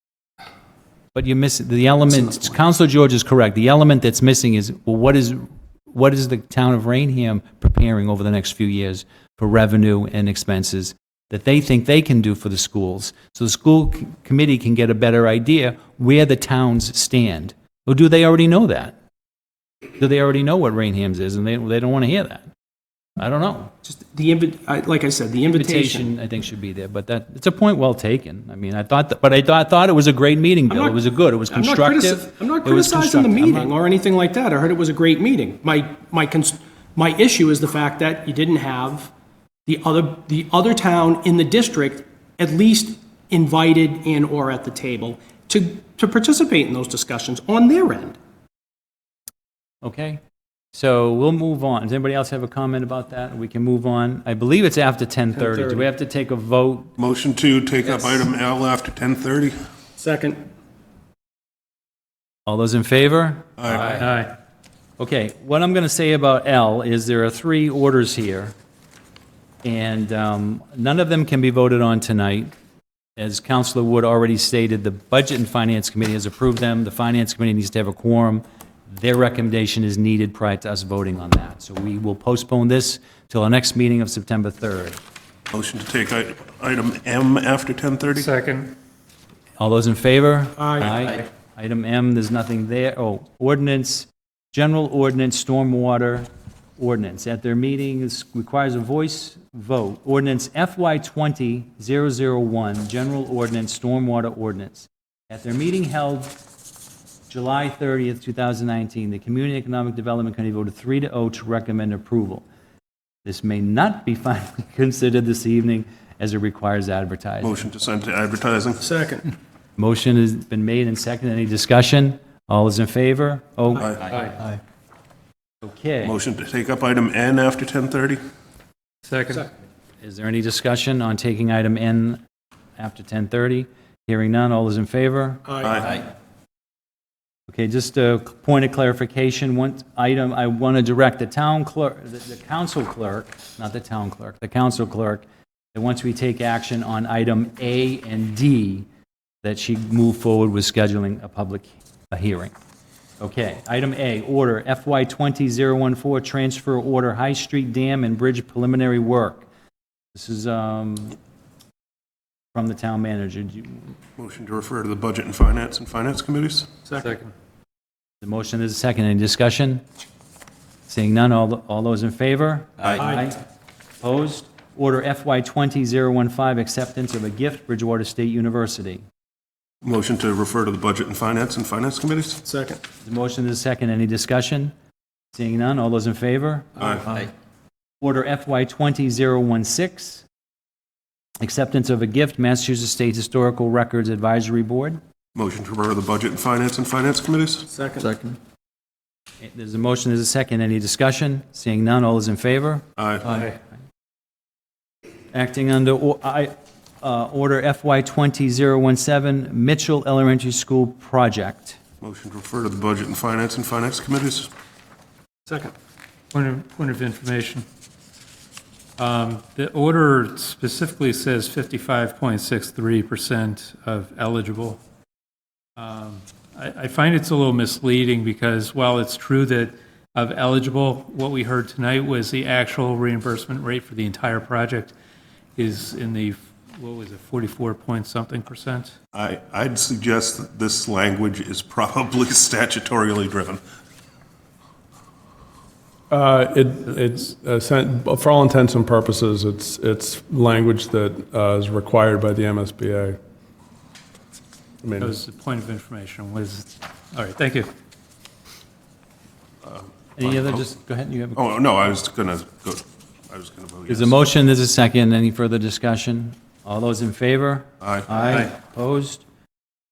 But you miss, the element, Counselor George is correct, the element that's missing is, well, what is, what is the town of Rainham preparing over the next few years for revenue and expenses that they think they can do for the schools? So the school c- committee can get a better idea where the towns stand. Or do they already know that? Do they already know what Rainham's is, and they, they don't want to hear that? I don't know. Just the invi- I, like I said, the invitation. Invitation, I think, should be there, but that, it's a point well taken. I mean, I thought, that- but I thought, thought it was a great meeting, Bill. not- It was a good, it was I'm not critici- constructive. I'm not It was criticizing the constructive. I'm not- meeting or anything like that. I heard it was a great meeting. My, my, cons- my issue is the fact that you didn't have the other, the other town in the district at least invited and or at the table to, to participate in those discussions on their end. Okay, so we'll move on. Does anybody else have a comment about that? We can move on. I believe it's after 10:30. Do we have to take a vote? Motion to take up item L after 10:30. Second. All those in favor? Aye. Aye. Okay, what I'm going to say about L is there are three orders here, and um, none of them can be voted on tonight. As Counselor Wood already stated, the Budget and Finance Committee has approved them. The Finance Committee needs to have a quorum. Their recommendation is needed prior to us voting on that. So we will postpone this till our next meeting of September 3rd. Motion to take i- item M after 10:30. Second. All those in favor? Aye. Item M, there's nothing there. Oh, ordinance, general ordinance, stormwater ordinance. At their meeting, this requires a voice vote. Ordinance FY 20-001, general ordinance, stormwater ordinance. At their meeting held July 30th, 2019, the Community Economic Development Committee voted 3 to 0 to recommend approval. This may not be finally considered this evening as it requires advertising. Motion to send to advertising. Second. Motion has been made and seconded. Any discussion? All is in favor? Oh, Okay. Motion to take up item N after 10:30. Second. Is there any discussion on taking item N after 10:30? Hearing none. All is in favor? Aye. Okay, just a point of clarification, one item, I want to direct the town clerk, the- the council clerk, not the town clerk, the council clerk, that once we take action on item A and D, that she move forward with scheduling a public a hearing. Okay, item A, order FY 20014, transfer order High Street Dam and Bridge preliminary work. This is um, from the town manager. Do you- Motion to refer to the Budget and Finance and Finance Committees. Second. The motion is a second. Any discussion? Seeing none, all, all those in favor? Aye. Opposed? Order FY 20015, acceptance of a gift, Bridgewater State University. Motion to refer to the Budget and Finance and Finance Committees. Second. The motion is a second. Any discussion? Seeing none, all those in favor? Aye. Order FY 20016, acceptance of a gift, Massachusetts State Historical Records Advisory Board. Motion to refer to the Budget and Finance and Finance Committees. Second. There's a motion, there's a second. Any discussion? Seeing none, all those in favor? Aye. Acting under or- I- uh, Order FY 20017, Mitchell Elementary School Project. Motion to refer to the Budget and Finance and Finance Committees. Second. Point of, point of information. Um, The order specifically says 55.63% of eligible. Um, I, I find it's a little misleading because while it's true that of eligible, what we heard tonight was the actual reimbursement rate for the entire project is in the, what was it, 44 point something percent? I, I'd suggest that this language is probably statutorily driven. Uh, It, it's, uh, sen- for all intents and purposes, it's, it's language that uh, is required by the MSBA. I That mean, was the point of information, was, all right, thank you. Any other, just, go ahead, you have a... Oh, no, I was gonna go, I was gonna vote yes. There's a motion, there's a second. Any further discussion? All those in favor? Aye. Aye. Opposed?